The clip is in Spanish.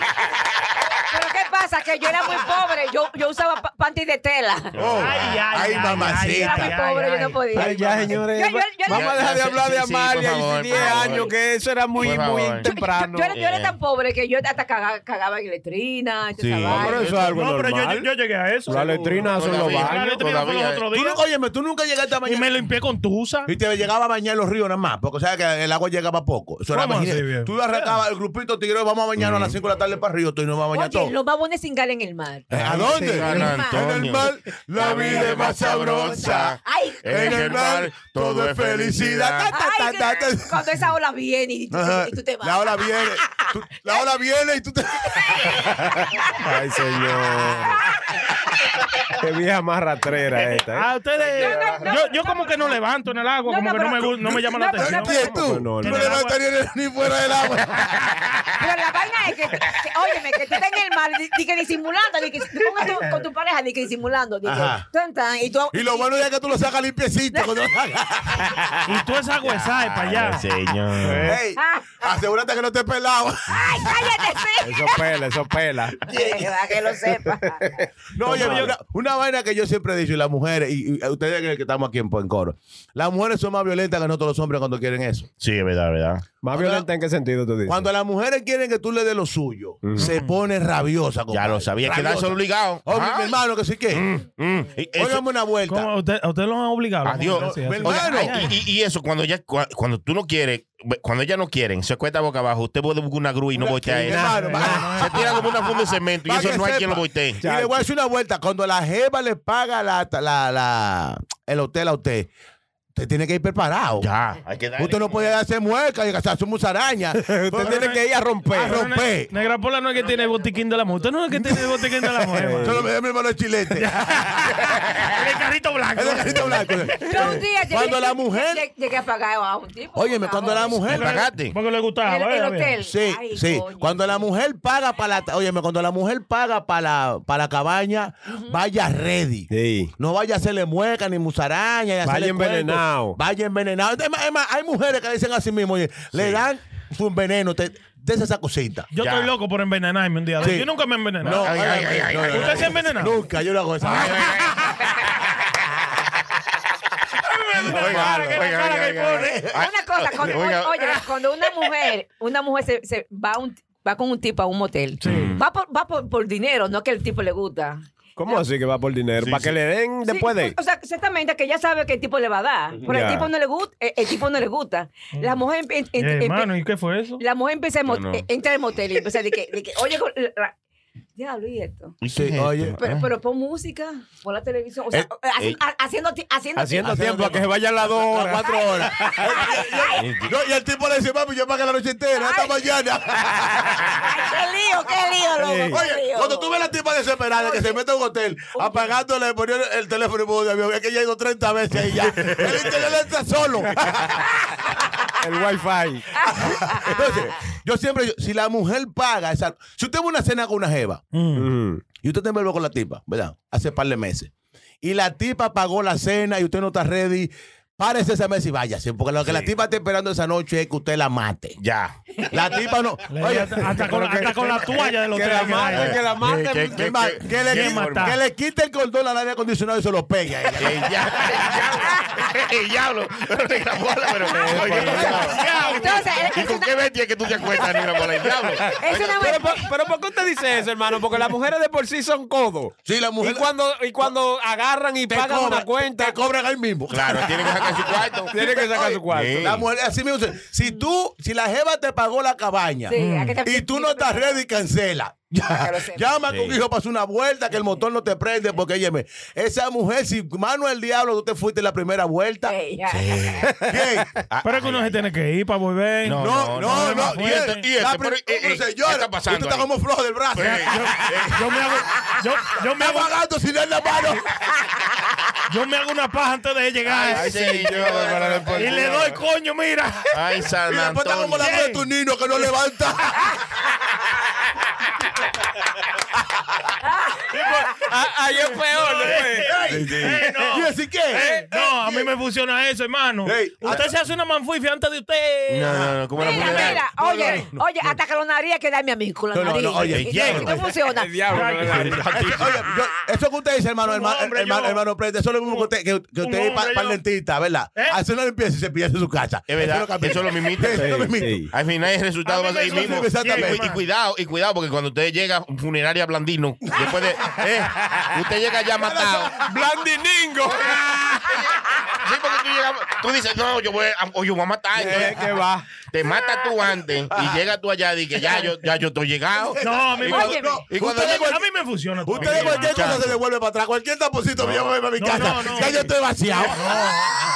Pero ¿qué pasa? Que yo era muy pobre. Yo, yo usaba pa- panties de tela. Ay, ay, Ay, ay, mamacita. Era muy pobre, yo no podía. Ay, ya, señores. Yo- yo- yo- Vamos a dejar de Sí, hablar de sí, sí, Amalia por favor, y 10 por favor. años, que eso era muy, Por favor. muy Yo- yo- temprano. Yo, era, yo era tan pobre que yo hasta cagaba, cagaba en letrina. y toda Sí. esa vaina. Pero eso es algo No, pero yo, normal. yo llegué a eso. Las letrinas son los Todavía. La baños. Claro. letrina fue los todavía. otros Tú días. nunca- óyeme, tú nunca llegaste a Y me bañar. limpié con tusa. Y te llegaba a bañar los ríos nada más, porque sabes que el agua llegaba poco. Eso era ¿Cómo así, imagínate, viejo? Tú arrancabas el grupito tigre, vamos a bañarnos a las 5 de la tarde para el río, tú y nos vamos a bañar Oye, todos. los babones sin gala en el mar. Eh, ¿A dónde? San En Antonio. el mar, la vida es más sabrosa. Ay, En el mar, todo es felicidad. Ta, ta, ay, ta, ta, ta. cuando esa ola viene y tú, Ajá. y tú te vas. La ola viene. tú- la ola viene y tú te. Ay, señor. Qué vieja más rastrera esta. ¿eh? A Ah, ustedes. No, no, no, yo, yo como que no levanto en el agua, No, como no, que no me, pero- gu- no me llama la no, pero- ¿Quién atención. tú? No, no, no. Tú no levantarías ni fuera del agua. Pero la vaina es que, que óyeme, que tú estás en el mar, di, di que disimulando, di que tú con tu, con tu pareja, di que disimulando, di que, Ajá. tan, tan, y tú... Y lo bueno es que tú lo sacas limpiecito. cuando lo sacas. y tú esa huesaje para pues, allá. Eh. Señor. Ey, asegúrate que no estés pelado. ¡Ay, cállate! Eso pela, eso pela. Para que lo sepa. No, oye, una, una vaina que yo siempre he dicho, y las mujeres, y, y ustedes que- que estamos aquí en, en coro, las mujeres son más violentas que nosotros los hombres cuando quieren eso. Sí, es verdad, es verdad. ¿Más violenta en qué sentido tú dices? Cuando las mujeres quieren que tú le des lo suyo, se pone rabiosa. Ya lo sabía, que Rabiosa. darse obligado. Oh, mi, Ay. mi hermano, que sí que. Mm. Óigame una vuelta. ¿Cómo? ¿A usted, a usted lo han obligado? Adiós. Sí, así. Oiga, ay, y, y- y eso, cuando ya, cua- cuando tú no quieres, cuando ellas no quieren, se cuesta boca abajo, usted puede buscar una grúa y no voltea Sí, a hermano, eso. Ah, va. Se tira como una funda de cemento y Pa' eso que no hay sepa. quien lo voltee. Y le voy a decir una vuelta. Cuando la jeva le paga la, la, la- el hotel a usted, usted tiene que ir preparado. Ya, hay que darle. Usted no puede darse mueca y gastarse musaraña. usted tiene que ir a romper. A Pero romper. ne- Negra Pola no es que tiene el botiquín de la mujer. Usted no es que tiene el botiquín de la mujer. Yo lo- mi hermano es chilete. el carrito blanco. Es de carrito blanco. Pero un día llegué- Cuando la mujer- lleg- Llegué a pagar a un tipo. Óyeme, cuando la mujer. Ah, ¿Le pagaste? Porque le gustaba, El- el eh, a ver. hotel. Sí, Ay, sí. coño. Cuando la mujer paga para la. Óyeme, cuando la mujer paga para la, para la cabaña, vaya ready. No vaya a hacerle mueca ni musaraña. ni Vaya hacerle cuento. envenenado. Vaya envenenado. Es más, es más, hay mujeres que dicen así mismo, oye, le dan su veneno, te, des esa cosita. Yo estoy loco por envenenarme un día. de- Sí. Yo nunca me he envenenado. No, Ay, ay, ay, ay, ay, ¿Usted ay, se ha envenenado? Nunca, yo lo hago esa. Una cosa, cuando, oye, cuando una mujer, una mujer se, se va a un- va con un tipo a un motel, va, por, va por, por dinero, no que el tipo le gusta. ¿Cómo así que va por dinero? Sí, ¿Para sí. que le den Sí, después de? O sea, exactamente, que ya sabe que el tipo le va a dar. Pero Ya. el tipo no le gusta, el, el tipo no le gusta. La mujer empie- Eh, em- em- hermano, ¿y qué fue eso? la mujer empieza a mo- No, no. eh, entra al motel y empieza de que, de que oye, con la- la- diablo, y esto. Sí, oye. Pero, pero pon música, pon la televisión, o sea, Eh, haci- eh. ha- haciendo, ti- haciendo, Haciendo tiempo a que se vayan las dos horas. Cuatro horas. Yo- y el tipo le dice, papi, yo pagué la noche entera, hasta mañana. ¡Qué lío, qué lío, loco! qué Oye, lío. cuando tú ves la tipa desesperada que se mete a un hotel, apagándole, poniendo el teléfono en modo de avión, es que ya ha ido 30 veces y ya. El internet está solo. El wifi. Entonces, yo siempre, yo- si la mujer paga, esa- si usted va a una cena con una jeva Mm. y usted te envuelve con la tipa, ¿verdad? Hace par de meses. Y la tipa pagó la cena y usted no está ready. Párese esa mesa y váyase, porque lo que la tipa está esperando esa noche es que usted la mate. Ya. La tipa no. eh, Le- hasta- hasta con- pero que- hasta con la toalla del que hotel la que mate, hay. Eh, que la mate, Que- que- es más, que- que le que quite- matar. que le quite el cordón al aire acondicionado y se lo pegue. a ella. El diablo. Negra bola, pero. oye, Entonces, ¿Y con qué bestia es que tú te acuestas, negra bola? El diablo. Es una Pero, por- pero ¿por qué usted dice eso, hermano? Porque las mujeres de por sí son codos. Sí, la mujer- Y cuando, y cuando agarran y Te pagan cobra- una cuenta. Te cobran ahí mismo. Claro, tiene que sacar su cuarto. Tiene que sacar Oye, su cuarto. Sí. La mujer, así mismo, si tú, si la jeva te pagó la cabaña Sí, hay que y te- tú no estás ready, cancela. Para que lo sepa. Llama Sí. con hijo para hacer una vuelta que el motor no te prende porque, óyeme, esa mujer, si mano el diablo, tú te fuiste la primera vuelta. Ey, ya. ¿Quién? Pero es que uno se tiene que ir para volver. No, No, no, no. Y este, y este, La pero, pri- eh, eh, señora, ¿qué está pasando? Usted está ahí? como flojo del brazo. Yo me hago, yo, yo me Está hago, pagando sin dar la mano. yo me hago una paja antes de llegar. Ay, señor, pero después- y le doy coño, mira. Ay, Y San después está como la Antonio. mujer de tu niño que no levanta. Ah, Ahí es peor, Sí, sí. Eh, no. ¿Y así qué? Eh, no, a mí me funciona eso, hermano. Ey, usted se hace una manfufia antes de usted. ah. No, no, no, como la pues, Mira, mujer. mira, oye, oye, hasta que la nariz hay que darme a mí con la No, no, no, nariz. oye, Y ya, no- y no funciona. Eso, oye, yo- eso que usted dice, hermano, Un hermano, hombre, hermano, yo. hermano Prende, eso es lo mismo que usted, que, que Un usted ir para hombre, el yo. dentista, ¿verdad? ¿Eh? Hace una limpieza y se pide en su casa. Es verdad, que- eso es lo mismito. Eso es lo Sí, mismito. sí. Al final el resultado A va mí a ser el me mismo. sorprende, exactamente. Y, cu- y cuidado, y cuidado, porque cuando usted llega a funeraria Blandino, después de. eh, usted llega ya matado. ¡Blandiningo! Sí, porque tú llegas. Tú dices, no, yo voy a, o yo voy a matar. Eh, entonces, ¿Qué va? Te matas tú antes y llegas tú allá y que ya yo, ya yo estoy llegado. No, a mí, Y me, cuando- Óyeme. no, y cuando Usted- llega- a mí me funciona. todo. Usted de cualquier cosa se devuelve para atrás. Cualquier taponcito me llama a mi No, casa. no, no. ya yo estoy vaciado.